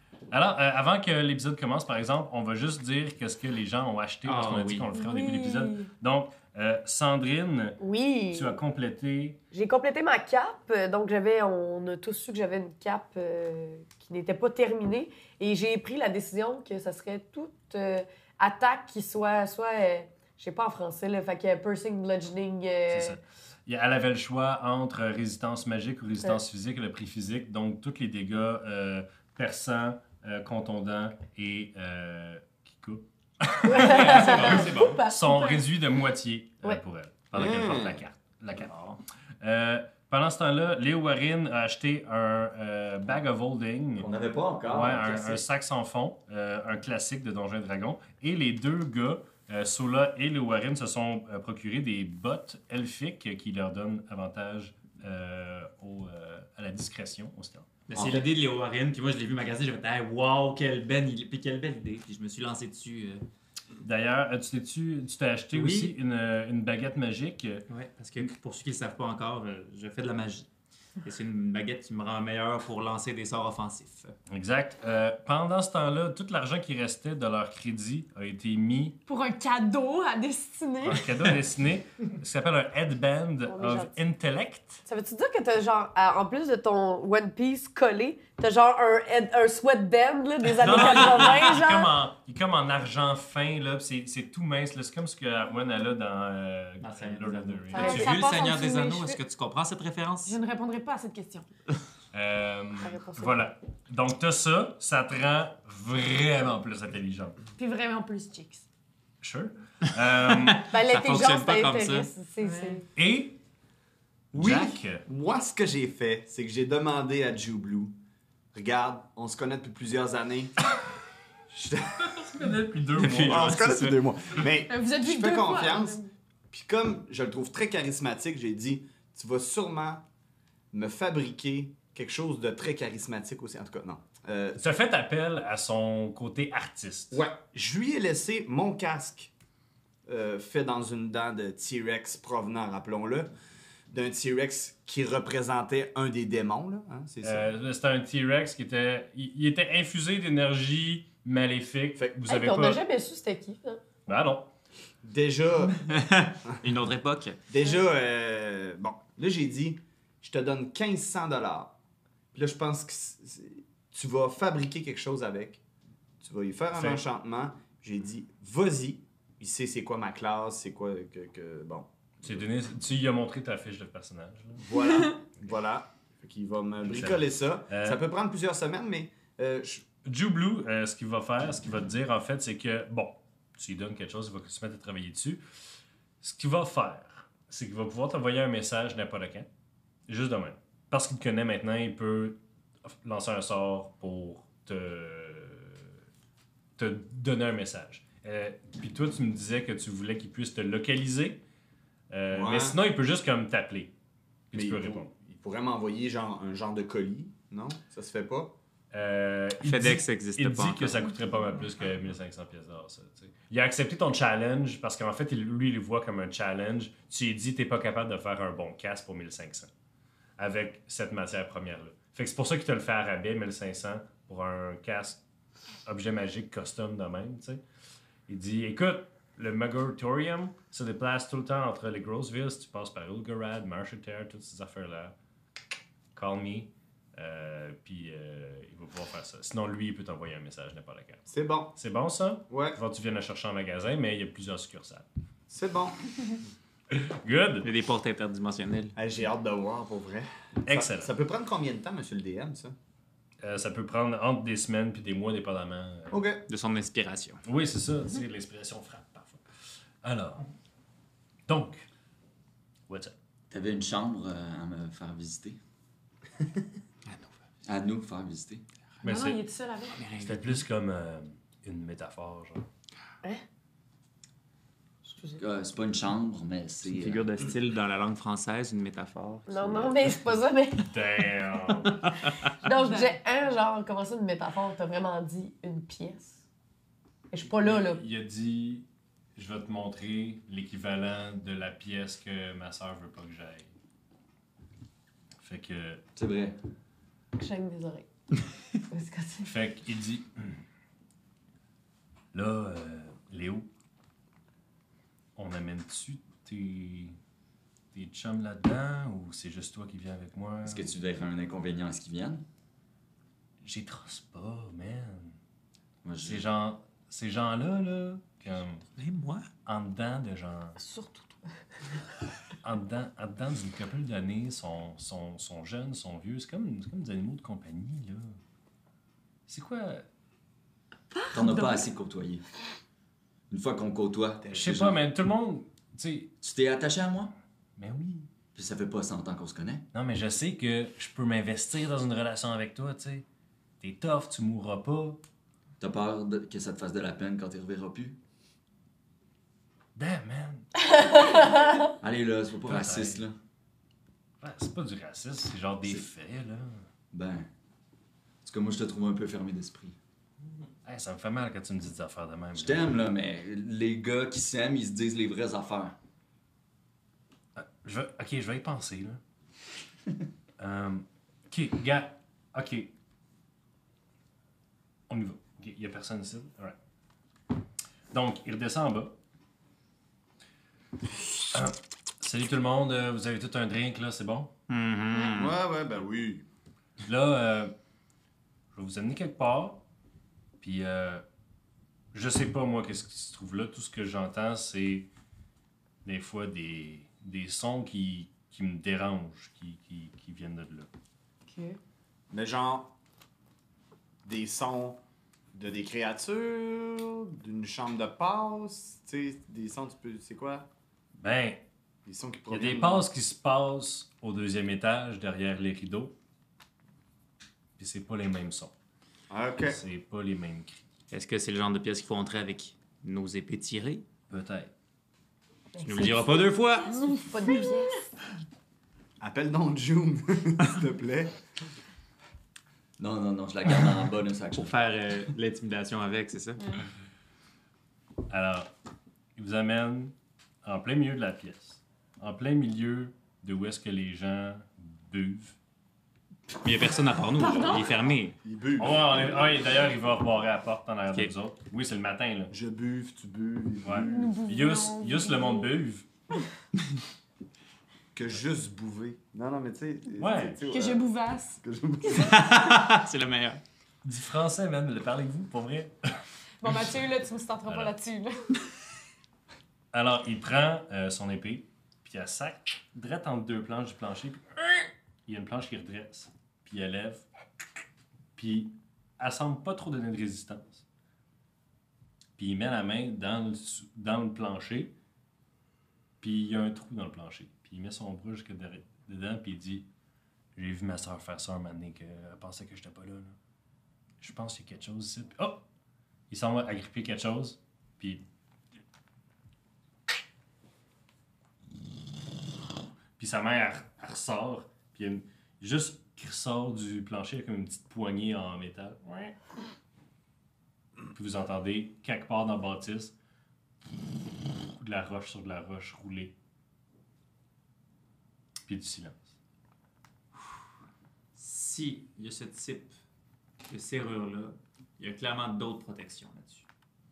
Alors, euh, avant que l'épisode commence, par exemple, on va juste dire qu'est-ce que les gens ont acheté parce Ah, qu'on a oui. dit qu'on le ferait au début de l'épisode. Donc, euh, Sandrine, Oui. tu as complété. J'ai complété ma cape, euh, donc j'avais, on a tous su que j'avais une cape euh, qui n'était pas terminée, et j'ai pris la décision que ça serait toute euh, attaque qui soit, soit, euh, je sais pas en français, le fait que piercing, bludgeoning, euh, C'est ça. Il y a- Elle avait le choix entre résistance magique ou résistance physique, le prix physique. Donc, tous les dégâts euh, perçants, euh, contondants et euh, qui coupent euh, c'est bon, Pas- sont réduits de moitié euh, hein. Ouais. pour elle pendant qu'elle Mm. porte la carte. La carte. Euh, pendant ce temps-là, Léo Warren a acheté un euh, bag of holding. On n'avait pas Ah, encore. Ouais, un un, classique. un sac sans fond, euh, un classique de Donjons et Dragons. Et les deux gars, euh, Sola et le Warren, se sont euh, procurés des bottes elfiques qui leur donnent avantage euh, au, euh, à la discrétion, au stealth. Mais c'est l'idée de Léo Warren, puis moi je l'ai vu magasiner, j'ai fait hey, wow, quelle belle, il- puis quelle belle idée, puis je me suis lancé dessus. euh. D'ailleurs, euh, tu t'es tu t'es acheté Oui. aussi une, euh, une baguette magique. euh, Ouais, parce que pour ceux qui ne le savent pas encore, euh, je fais de la magie. Et c'est une baguette qui me rend meilleur pour lancer des sorts offensifs. Exact. Euh, pendant ce temps-là, tout l'argent qui restait de leur crédit a été mis Pour un cadeau à destinée. en cadeau dessiné. Ce qu'on appelle un headband Hein? On est of gentil. intellect. Ça veut-tu dire que t'as genre, à- en plus de ton One Piece collé, t'as genre un, head- un sweatband là, des années Non, non, il- 80, il est comme genre? en- il est comme en argent fin, là, pis c'est, c'est tout mince. là. C'est comme ce que Arwen elle a dans euh, Dans Seigneur Lord des of the Anneaux. Rings. Ah, As-tu ça vu le passe en Seigneur dessous des de mes Anneaux? cheveux. Est-ce que tu comprends cette référence? Je ne répondrai pas à cette question. Euh, La réponse est voilà. Donc, t'as ça, ça te rend vraiment plus intelligent. Puis vraiment plus chicks. Sure. Euh, fonctionne Ben, l'intelligence, pas comme l'intérêt, ça. c'est- c'est- et Oui. Jack, Moi, ce que j'ai fait, c'est que j'ai demandé à Jew Blue, regarde, on se connaît depuis plusieurs années. Je- tu connais depuis deux Depuis- mois. on se connaît depuis deux mois. Ah, Mais Euh, Vous êtes Je vus fais deux fois. confiance. Puis comme je le trouve très charismatique, j'ai dit, tu vas sûrement me fabriquer quelque chose de très charismatique aussi. En tout cas, non. Euh, Tu as fait appel à son côté artiste. ouais, je lui ai laissé mon casque euh, fait dans une dent de T-Rex provenant, rappelons-le, d'un T-Rex qui représentait un des démons, là. hein, c'est ça. Euh, c'était un T-Rex qui était, il, il était infusé d'énergie maléfique. Fait- vous Hey, avez puis on n'a pas. jamais su c'était qui. hein. Ben non. Déjà, Une autre époque. déjà, euh, bon, là j'ai dit, je te donne 1500 dollars. Puis là, je pense que c'est- c'est- tu vas fabriquer quelque chose avec. Tu vas y faire un Fait. enchantement. J'ai dit, vas-y. Il sait c'est quoi ma classe, c'est quoi que, que- bon, Tu, lui as donné- tu lui as montré ta fiche de personnage. là. voilà, voilà. Fait qu'il va me Excellent. bricoler ça. Euh, Ça peut prendre plusieurs semaines, mais euh, je- Jew Blue, euh, ce qu'il va faire, ce qu'il va te dire, en fait, c'est que, bon, tu lui donnes quelque chose, il va se mettre à travailler dessus. Ce qu'il va faire, c'est qu'il va pouvoir t'envoyer un message n'importe quand, juste demain. Parce qu'il te connaît maintenant, il peut lancer un sort pour te, te donner un message. Euh, Puis toi, tu me disais que tu voulais qu'il puisse te localiser, Euh, Ouais. mais sinon, il peut juste comme t'appeler. Puis mais tu peux il, pour- répondre. il pourrait m'envoyer genre un genre de colis, non? Ça se fait pas? Euh, il dit- FedEx n'existe Il pas. dit encore. que ça coûterait pas mal plus que 1500 pièces d'or, ça. tu sais. Il a accepté ton challenge parce qu'en fait, il- lui, il le voit comme un challenge. Tu lui dis, t'es pas capable de faire un bon casque pour 1500 avec cette matière première-là. Fait que c'est pour ça qu'il te le fait à rabais, 1500 pour un casque objet magique custom de même, tu sais. Il dit, écoute, le Magortorium se déplace tout le temps entre les grosses villes. Si tu passes par Ulgarad, Marcheterre, toutes ces affaires-là, call me. Euh, puis euh, il va pouvoir faire ça. Sinon, lui, il peut t'envoyer un message n'importe quand. C'est bon. C'est bon, ça? Ouais, Quand tu viens la chercher en magasin, mais il y a plusieurs succursales. c'est bon. Good! Il y a des portes interdimensionnelles. Hey, J'ai hâte de voir pour vrai. Ça- Excellent. Ça, Ça, peut prendre combien de temps, monsieur le DM, ça? euh, ça peut prendre entre des semaines puis des mois, dépendamment. euh. OK. De son inspiration. Oui, c'est ça. tu sais, L'inspiration frappe parfois. Alors, donc, what's up? Ah, T'avais une chambre euh, à me faire visiter. à nous faire visiter. Mais non, non, il c'est- est tout seul avec. c'était plus comme euh, une métaphore, genre. Excusez. Euh, c'est pas une chambre, mais C'est c'est. une euh, figure de style dans la langue française, une métaphore. Non, non, mais c'est pas ça, mais. Damn! Donc, je disais, hein, genre, comment ça, une métaphore? T'as vraiment dit une pièce? Et Je suis pas là, là. Il a dit, je vais te montrer l'équivalent de la pièce que ma soeur veut pas que j'aille. Fait que C'est vrai. Je saigne des oreilles. Parce que c'est- Fait qu'il dit Là, euh, Léo, on amène-tu tes, tes chums là-dedans ou c'est juste toi qui viens avec moi Est-ce que tu verrais un inconvénient à ce qu'ils viennent J'y trosse pas, man. Moi, je- Ces, gens, ces gens-là, là, comme Même moi. en dedans de genre. Surtout toi. En dedans, en dedans d'une couple d'années, sont, sont, sont jeunes, sont vieux. C'est comme, c'est comme des animaux de compagnie, là. C'est quoi T'en as pas assez côtoyé. Une fois qu'on côtoie, t'es- Je sais t'es pas, genre- mais tout le monde. Tu sais. Tu t'es attaché à moi Mais oui. Puis ça fait pas 100 ans qu'on se connaît. Non, mais je sais que je peux m'investir dans une relation avec toi, tu sais. T'es tough, tu mourras pas. T'as peur de- que ça te fasse de la peine quand t'y reverras plus Damn, Ben, man. Allez là, sois pas Peut-être. raciste là. Ouais, c'est pas du racisme, c'est genre des C'est- faits, là. Ben. En tout cas, moi je te trouve un peu fermé d'esprit. Hey, ça me fait mal quand tu me dis des affaires de même. Je là. t'aime là, mais les gars qui s'aiment, ils se disent les vraies affaires. Ah, je vais- Ok, je vais y penser, là. Hum, ok, gars. Ok. On y va. Il y a personne ici. Alright. Donc, il redescend en bas. Hum, salut tout le monde, euh, vous avez tout un drink, là, c'est bon? Ouais, ouais, ben oui. Là, euh, je vais vous amener quelque part. Puis, euh, je sais pas, moi, qu'est-ce qui se trouve là. Tout ce que j'entends, c'est des fois des, des sons qui, qui me dérangent, qui, qui, qui viennent de là. Mais genre, des sons de des créatures, d'une chambre de passe, tu sais, des sons, tu peux, c'est quoi? Ben, Des sons qui il y a proviennent... des passes qui se passent au deuxième étage, derrière les rideaux. Puis, c'est pas les mêmes sons. Ah, OK. C'est pas les mêmes cris. Est-ce que c'est le genre de pièce qu'il faut entrer avec nos épées tirées Peut-être. Tu ne me le diras pas deux fois C'est pas de pièce. Appelle donc June, s'il te plaît. Non, non, non, je la garde en bonus action. Pour faire euh, l'intimidation avec, c'est ça Alors, il vous amène en plein milieu de la pièce, en plein milieu de où est-ce que les gens buvent, Mais il n'y a personne à part nous. Pardon? Il est fermé. Il buve. Oh, ouais, on est- ah, et d'ailleurs, il va rebarrer la porte en arrière Ok. de nous autres. Oui, c'est le matin, là. Je buve, tu buves, il Ouais. buve. Nous buvons. Yus, Yus, le monde buve. Que juste bouver. Non, non, mais tu sais. Ouais. tu sais, Que euh, je bouvasse. Que je bouve. Ah, c'est le meilleur. Dis français, man. Le parlez-vous, pour vrai. Bon, Mathieu, là, tu me tenteras pas Voilà. là-dessus. Là. Alors, il prend euh, son épée, puis elle sac, drette entre deux planches du plancher, puis il y a une planche qui redresse, puis elle lève, puis elle semble pas trop donner de résistance. Puis il met la main dans le, sou- dans le plancher, puis il y a un trou dans le plancher. Puis il met son bras jusque derrière- dedans, puis il dit J'ai vu ma soeur faire ça un moment donné, que- elle pensait que j'étais pas là. là. Je pense qu'il y a quelque chose ici. Puis, oh Il semble agripper quelque chose, puis Puis sa mère, elle, elle ressort. Puis elle- juste qui ressort du plancher comme une petite poignée en métal. Puis vous entendez, quelque part dans Baptiste, de la roche sur de la roche rouler. Puis du silence. Si il y a ce type de serrure-là, il y a clairement d'autres protections là-dessus.